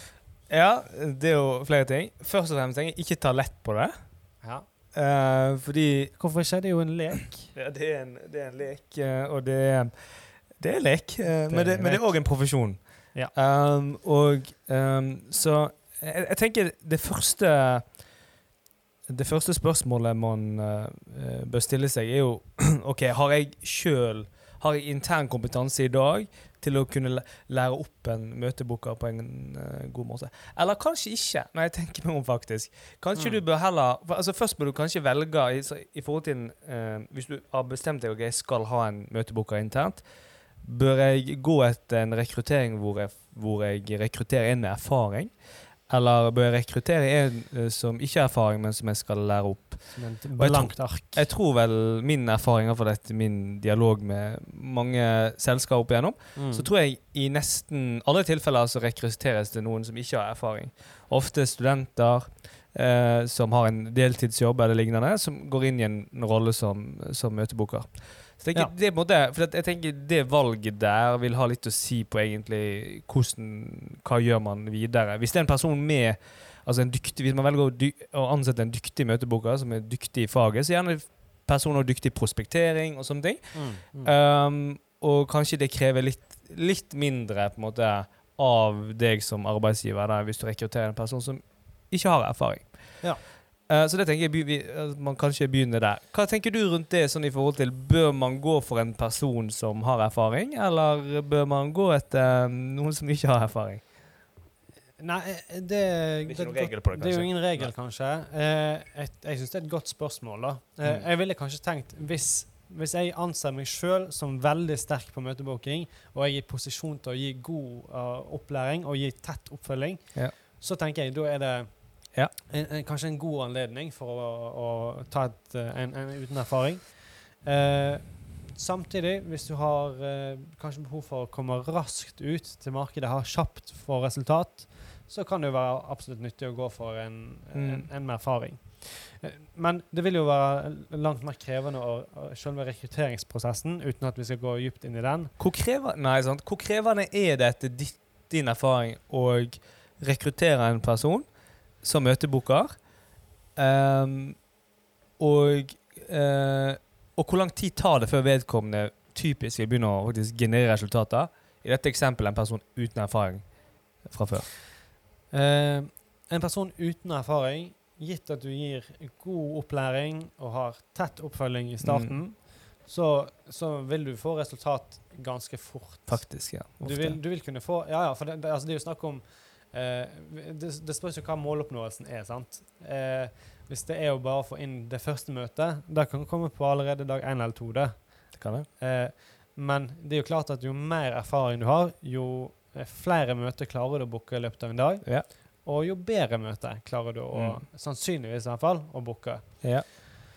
Ja, det er jo flere ting. Først og fremst tenker jeg ikke ta lett på det. Ja. Uh, fordi Hvorfor ikke? Det er jo en lek. Ja, det er en, det er en lek, uh, og det er Det er lek, uh, det men, det, men, det, er òg en profesjon. Ja. Um, og um, så jeg, jeg, tenker det første Det første spørsmålet man bør stille seg, er jo OK, har jeg sjøl Har jeg intern kompetanse i dag til å kunne lære opp en møtebooker på en uh, god måte. Eller kanskje ikke, når jeg tenker meg om, faktisk. Kanskje mm. du bør heller for, altså Først bør du kanskje velge i, i forhold til uh, Hvis du har bestemt deg at okay, jeg skal ha en møtebooker internt, bør jeg gå etter en rekruttering hvor jeg, hvor jeg rekrutterer inn med erfaring? Eller bør jeg rekruttere en uh, som ikke har erfaring, men som jeg skal lære opp? Som en blankt ark. Jeg, tror vel min erfaring, for dette, min dialog med mange selskaper opp igjennom, mm. så tror jeg i nesten alle tilfeller så rekrutteres det noen som ikke har erfaring. Ofte studenter eh, som har en deltidsjobb eller lignende, som går inn i en rolle som, som møteboker. Tenker, ja. det, måtte, for jeg tenker det valget der vil ha litt å si på egentlig hvordan, hva gjør man videre. Hvis det er en person med altså en dyktig, Hvis man velger å, ansette en dyktig møteboker som er dyktig i faget, så gjerne personer dyktig i prospektering og sånne ting. Mm, mm. Um, og kanskje det krever litt, litt, mindre på en måte av deg som arbeidsgiver da, hvis du rekrutterer en person som ikke har erfaring. Ja. Uh, så det tenker jeg vi, man kanskje begynner der. Hva tenker du rundt det sånn i forhold til Bør man gå for en person som har erfaring, eller bør man gå etter um, noen som ikke har erfaring? Nei, det, det, det, det, det, det er jo ingen regel, kanskje. Eh, jeg jeg syns det er et godt spørsmål. da. Eh, mm. Jeg ville kanskje tenkt hvis, hvis jeg anser meg sjøl som veldig sterk på møtebooking, og jeg er i posisjon til å gi god opplæring og gi tett oppfølging, ja. så tenker jeg da er det ja. En, en, kanskje en god anledning for å, å ta et, eh, en, en, uten erfaring. Eh, samtidig, hvis du har eh, kanskje behov for å komme raskt ut til markedet, ha kjapt for resultat, så kan det jo være absolutt nyttig å gå for en, mm. med erfaring. Eh, men det vil jo være langt mer krevende å, å selve rekrutteringsprosessen, uten at vi skal gå dypt inn i den. Hvor, krever, nei, Hvor krevende er det etter din erfaring å rekruttere en person som møtebooker. Um, og, uh, og hvor lang tid tar det før vedkommende typisk vil begynne å faktisk generere resultater? I dette eksempelet en person uten erfaring fra før. Uh, en person uten erfaring, gitt at du gir god opplæring og har tett oppfølging i starten, mm. så, så, vil du få resultat ganske fort. Faktisk, ja. Du vil, du vil, kunne få Ja, ja, for det, det, altså det er jo snakk om Eh, det, det spørs jo hva måloppnåelsen er. sant? Eh, hvis det er å bare få inn det første møtet, da kan det komme på allerede dag én eller to. Det. det kan det. Eh, men det er jo klart at jo mer erfaring du har, jo flere møter klarer du å booke i løpet av en dag. Ja. Og jo bedre møte klarer du å, mm. sannsynligvis i hvert fall, å booke. Ja.